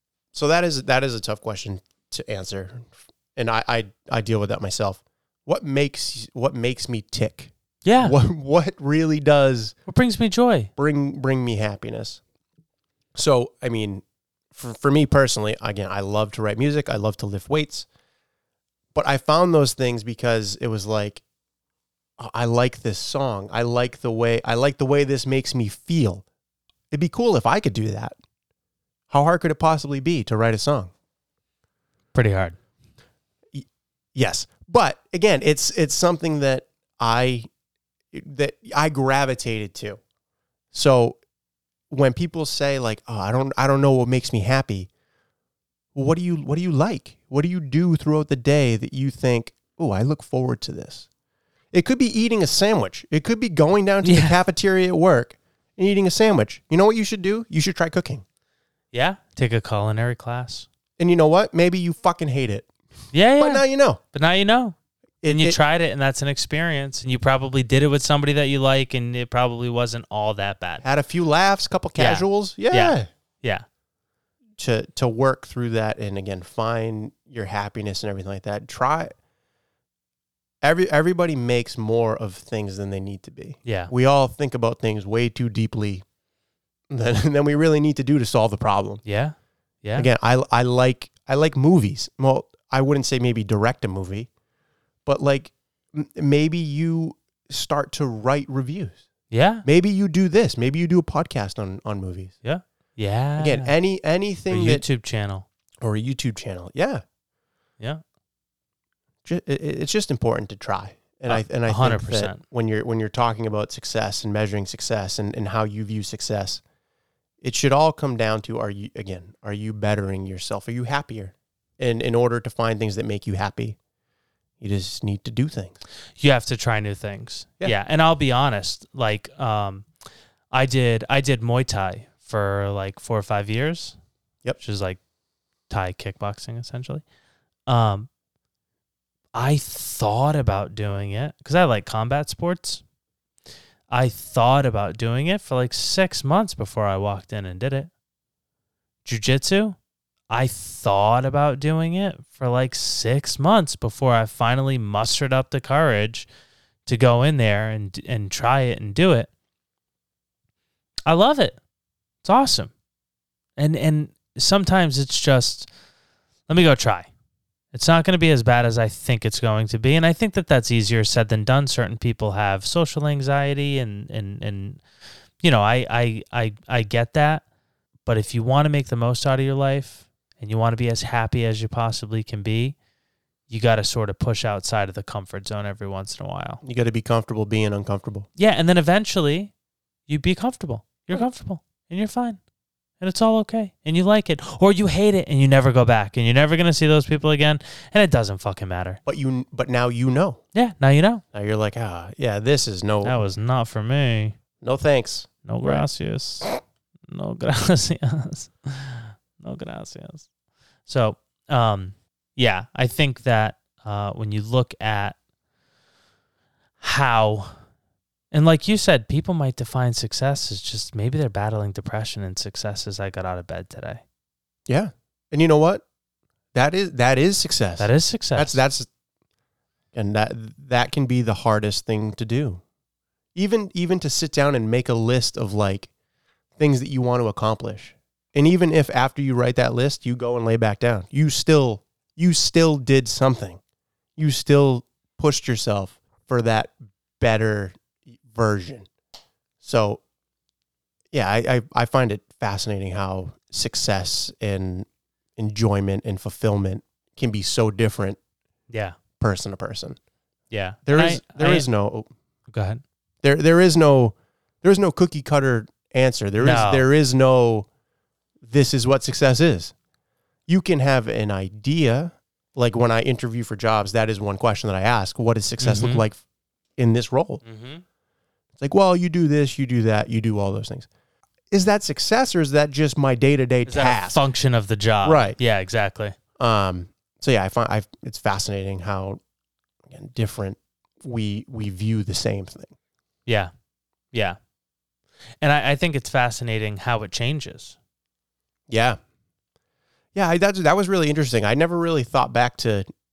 So that is that is a tough question to answer, and I I, I deal with that myself. What makes what makes me tick? Yeah. What, What really does what brings me joy? bring bring me happiness? So I mean, for for me personally, again, I love to write music. I love to lift weights, but I found those things because it was like, "Oh, I like this song. I like the way I like the way this makes me feel. It'd be cool if I could do that. How hard could it possibly be to write a song? Pretty hard. Yes, but again, it's it's something that I that I gravitated to. So when people say like, "Oh, I don't I don't know what makes me happy," what do you what do you like? What do you do throughout the day that you think, "Oh, I look forward to this." It could be eating a sandwich. It could be going down to the cafeteria at work and eating a sandwich. You know what you should do? You should try cooking. Yeah. Take a culinary class. And you know what? Maybe you fucking hate it, Yeah, yeah. but now you know. But now you know. It, and you it- tried it and that's an experience and you probably did it with somebody that you like and it probably wasn't all that bad. had a few laughs, couple casuals. Yeah. Yeah. Yeah. To to work through that and again find your happiness and everything like that. Try every everybody makes more of things than they need to be. Yeah. We all think about things way too deeply than, than we really need to do to solve the problem. Yeah. Yeah. Again, I I like I like movies. Well, I wouldn't say maybe direct a movie, but like m- maybe you start to write reviews. Yeah. Maybe you do this. Maybe you do a podcast on on movies. Yeah. Yeah. Again, any a anything that YouTube channel. or a YouTube channel. Yeah, Yeah. Ju- it- it- it's just important to try. And I and I think that percent. when you're when you're talking about success and measuring success and, and how you view success, it should all come down to are you again are you bettering yourself? Are you happier? And in order to find things that make you happy, you just need to do things. You have to try new things. Yeah. Yeah. And I'll be honest, like um I did I did Muay Thai for like 4 or 5 years. Yep. Which is like Thai kickboxing essentially. Um I thought about doing it cuz I like combat sports. I thought about doing it for like 6 months before I walked in and did it. Jiu-jitsu, I thought about doing it for like 6 months before I finally mustered up the courage to go in there and and try it and do it. I love it. It's awesome. And and sometimes it's just let me go try. It's not going to be as bad as I think it's going to be, and I think that that's easier said than done. Certain people have social anxiety, and and and you know, I I I I get that. But if you want to make the most out of your life and you want to be as happy as you possibly can be, you got to sort of push outside of the comfort zone every once in a while. You got to be comfortable being uncomfortable. Yeah, and then eventually you be comfortable. You're Right. comfortable and you're fine. And it's all okay. And you like it. Or you hate it and you never go back and you're never going to see those people again. And it doesn't fucking matter. But you but now you know. Yeah, now you know. Now you're like, ah, yeah, this is no That was not for me. no thanks. No gracias. No gracias. No gracias. So, um, yeah, I think that uh, when you look at how, and like you said, people might define success as just maybe they're battling depression, and success is I got out of bed today. Yeah. And you know what? That is that is success. That is success. That's that's and that that can be the hardest thing to do. Even even to sit down and make a list of like things that you want to accomplish. And even if after you write that list you go and lay back down, you still you still did something. You still pushed yourself for that better version. So yeah, I, I, I find it fascinating how success and enjoyment and fulfillment can be so different yeah, person to person. yeah. There is I- there I- is no oh, Go ahead. there there is no there is no cookie cutter answer. There is No. there is no this is what success is. You can have an idea like when I interview for jobs that is one question that I ask, what does success Mhm. look like in this role? Mm-hmm. It's like, well, you do this, you do that, you do all those things. Is that success or is that just my day-to-day Is that a task? function of the job? Right. Yeah, exactly. Um, so yeah, I find I it's fascinating how again different we we view the same thing. Yeah. Yeah. And I, I think it's fascinating how it changes. Yeah, yeah, I, that that was really interesting. I never really thought back to